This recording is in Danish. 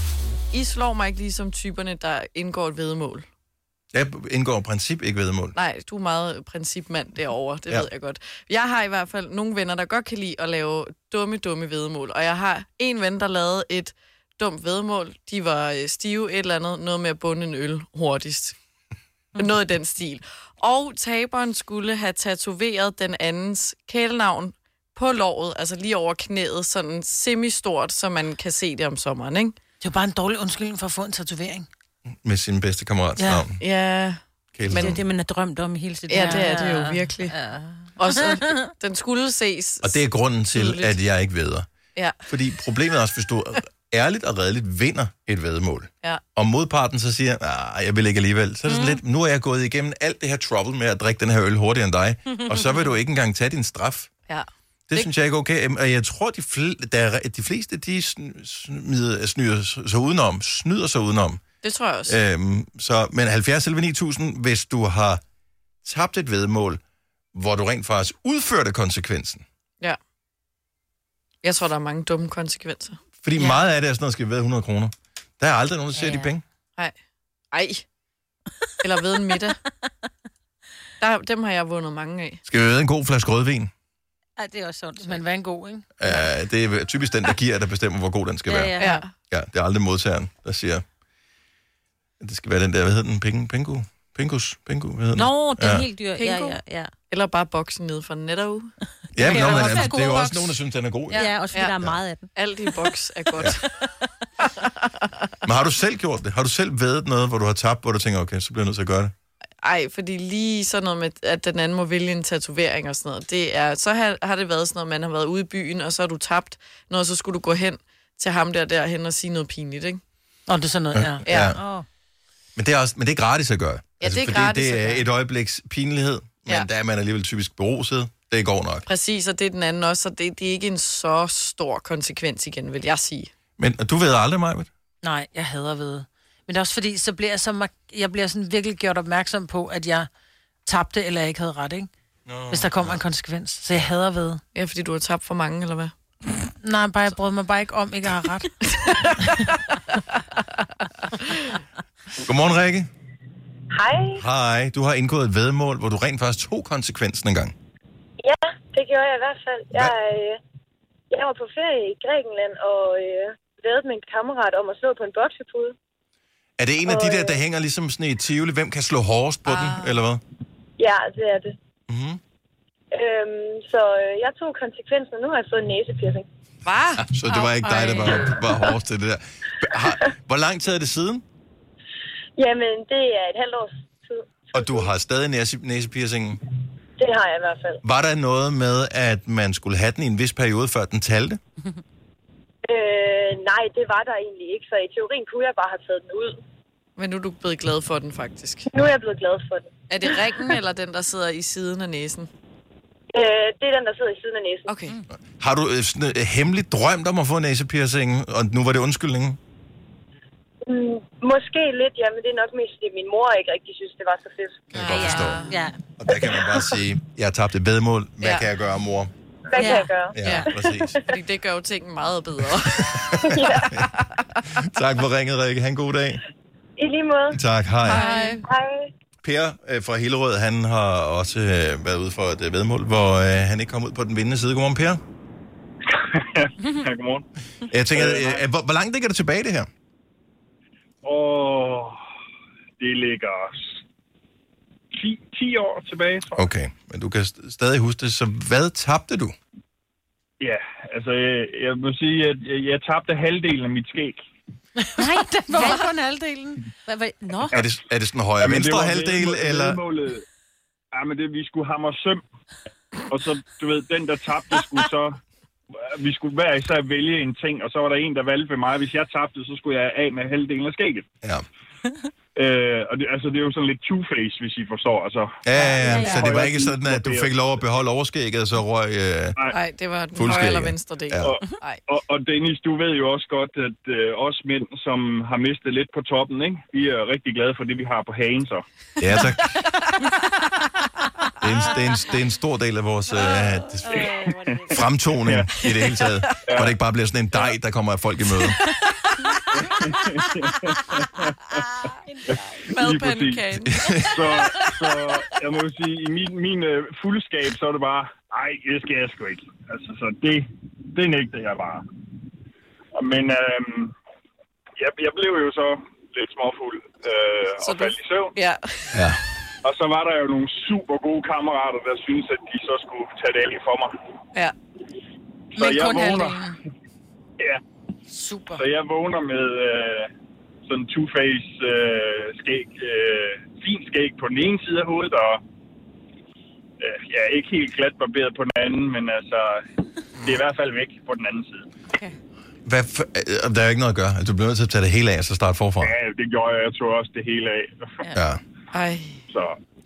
I slår mig ikke lige som typerne, der indgår et vedemål. Jeg indgår i princip ikke vedmål. Nej, du er meget principmand derovre, det Ja. ja. ved jeg godt. Jeg har i hvert fald nogle venner, der godt kan lide at lave dumme, dumme vedemål. Og jeg har en ven, der lavede et dumt vedemål. De var øh, stive et eller andet, noget med at bunde en øl hurtigst. Noget i den stil. Og taberen skulle have tatoveret den andens kælenavn på låret, altså lige over knæet, sådan semistort, så man kan se det om sommeren, ikke? Det er jo bare en dårlig undskyldning for at få en tatovering. Med sin bedste kammerats Ja. navn. Ja, Kæleson. Det, man har drømt om hele sit ja det er det jo virkelig. Ja. Og så, den skulle ses. Og det er grunden til, Tydeligt. at jeg ikke veder. Ja, Fordi problemet er også, hvis du ærligt og redeligt vinder et vedmål, ja. og modparten så siger, nej, jeg vil ikke alligevel, så er det sådan lidt, nu er jeg gået igennem alt det her trouble med at drikke den her øl hurtigere end dig, og så vil du ikke engang tage din straf. Ja. Det, Det- synes jeg ikke er okay. Øhm, Og jeg tror, de, fl- der er, de fleste, de sn- smider, snyder sig udenom, snyder sig udenom. Det tror jeg også. Øh. Øhm, så, men 70 eller 9000, hvis du har tabt et vedmål, hvor du rent faktisk udførte konsekvensen. Ja. Jeg tror, der er mange dumme konsekvenser. Fordi ja. meget af det er sådan noget, skal vi ved 100 kroner. Der er aldrig nogen, der ser ja, Ja, ja. de ja. penge. Nej. Ej. Eller ved en middag. Der, dem har jeg vundet mange af. Skal vi ved en god flaske rødvin? Ja, det er også sundt. Men hvad er en god, ikke? Ja. Uh, det er typisk den, der giver, der bestemmer, hvor god den skal ja, være. Ja. Ja. ja, det er aldrig modtageren, der siger, at det skal være den der, hvad hedder den? Penge, pengu? Pengus? Pengu? Hvad hedder den? Nå, den er Ja. helt dyr. Ja, Pingo. ja, ja. Eller bare boksen ned fra netto. Ja, men, Det nå, kan men også være altså, det er jo god også voks. nogen, der synes, den er god. Ja. Ja, ja også fordi Ja. ja. der er meget af den. Alt i boks er godt. Men har du selv gjort det? Har du selv vedet noget, hvor du har tabt, hvor du tænker, okay, så bliver jeg nødt til at gøre det? Ej, fordi lige sådan noget med, at den anden må vælge en tatovering og sådan noget, det er, så har, har det været sådan noget, man har været ude i byen, og så har du tabt, når så skulle du gå hen til ham der derhen og sige noget pinligt, ikke? Nå, det er sådan noget, ja. Ja. Åh. Men det, er også, men det er gratis at gøre. Altså, Ja, det er fordi gratis det at er gøre. et øjebliks pinlighed, men ja. Ja. der er man alligevel typisk beruset. Det går nok. Præcis, og det er den anden også, så det, det er ikke en så stor konsekvens igen, vil jeg sige. Men og du ved aldrig, mig. Nej, jeg hader ved. Men det er også fordi, så bliver jeg, så mar- jeg bliver sådan virkelig gjort opmærksom på, at jeg tabte eller jeg ikke havde ret, ikke? Nå, Hvis der kommer en konsekvens. Så jeg hader ved. Ja, fordi du har tabt for mange, eller hvad? Nej, bare, jeg brød mig bare ikke om, ikke at have ret. Godmorgen, Rikke. Hej. Hej. Du har indgået et vedmål, hvor du rent faktisk tog konsekvensen en gang. Ja, det gjorde jeg i hvert fald. Jeg, øh, jeg var på ferie i Grækenland og øh, vædede med en kammerat om at slå på en boksepude. Er det en af de Åh, der, ja. der hænger ligesom sådan i et tivoli? Hvem kan slå hårdest på ah. den, eller hvad? Ja, det er det. Mhm. Øhm, så øh, jeg tog konsekvensen, og nu har jeg fået en næsepiercing. Hvad? Så det var ikke dig, der Ej. var, var hårdest til det der. Har, hvor lang tid er det siden? Jamen, det er et halvt års tid. Og du har stadig næse, næsepiercingen. Det har jeg i hvert fald. Var der noget med, at man skulle have den i en vis periode, før den talte? Øh, nej, det var der egentlig ikke, så i teorien kunne jeg bare have taget den ud. Men nu er du blevet glad for den, faktisk. Nu er jeg blevet glad for den. Er det ringen, eller den, der sidder i siden af næsen? Øh, det er den, der sidder i siden af næsen. Okay. Mm. Har du øh, sådan, øh, hemmeligt drømt om at få næsepiercingen, og nu var det undskyldningen? Mm, måske lidt, ja, men det er nok mest, fordi min mor ikke rigtig synes, det var så fedt. Kan jeg godt forstå. Ja. Og der kan man bare sige, jeg har tabt et vedmål. Hvad Ja. kan jeg gøre, mor? Hvad kan Ja. jeg gøre? Ja, Ja. præcis. Fordi det gør jo tingene meget bedre. Tak for ringet, Rikke. Han god dag. I lige måde. Tak, hej. Hej. Hej. Per øh, fra Hillerød, han har også øh, været ude for et øh, vedmål, hvor øh, han ikke kom ud på den vindende side. Godmorgen, Per. ja, godmorgen. Jeg tænker, øh, øh, hvor, hvor langt ligger det tilbage, det her? Og det ligger 10, 10 år tilbage, tror jeg. Okay, men du kan st- stadig huske det. Så hvad tabte du? Ja, altså jeg, jeg må sige, at jeg, jeg tabte halvdelen af mit skæg. Nej, den var Hvor kun halvdelen? Hvad, hvad? Nå, Er det, er det sådan højre Men det venstre var halvdel, vedmål- eller? vedmålet- Ja, men det, vi skulle hamre søm. Og så, du ved, den der tabte skulle så... Vi skulle hver især vælge en ting, og så var der en, der valgte ved mig. Hvis jeg tabte, så skulle jeg af med halvdelen af skægget. Ja. Øh, og det, altså, det er jo sådan lidt two-face, hvis I forstår. Altså, Ja, ja, ja, ja. så det var ikke sådan, at du fik lov at beholde overskægget, og så røg... Øh... Nej, det var den Fuldstændig. højre eller venstre del. Ja. Nej. Og, og Dennis, du ved jo også godt, at øh, os mænd, som har mistet lidt på toppen, ikke? vi er rigtig glade for det, vi har på hagen så. Ja, tak. Det er en, det er en, det er en stor del af vores øh, fremtoning i det hele taget. Hvor det ikke bare bliver sådan en dej, der kommer af folk i møde. Lige præcis. så, så jeg må jo sige, i min, min øh, fuldskab, så er det bare, nej, det skal jeg sgu ikke. Altså, så det, det nægter jeg bare. Og- Men øh, jeg, jeg blev jo så lidt småfuld øh, og faldt i søvn. Ja. Ja. Og så var der jo nogle super gode kammerater, der syntes, at de så skulle tage det af for mig. Ja. Så Men jeg kun vågner. halvdelen. Ja. Super. Så jeg vågner med øh, sådan en two-face øh, skæg, øh, fin skæg på den ene side af hovedet, og øh, jeg er ikke helt glat barberet på den anden, men altså, det er i hvert fald væk på den anden side. Hvad for, øh, der er jo ikke noget at gøre. Altså, du bliver nødt til at tage det hele af, og så starte forfra. Ja, det gjorde jeg. Jeg tog også det hele af. Ja. Ej. Så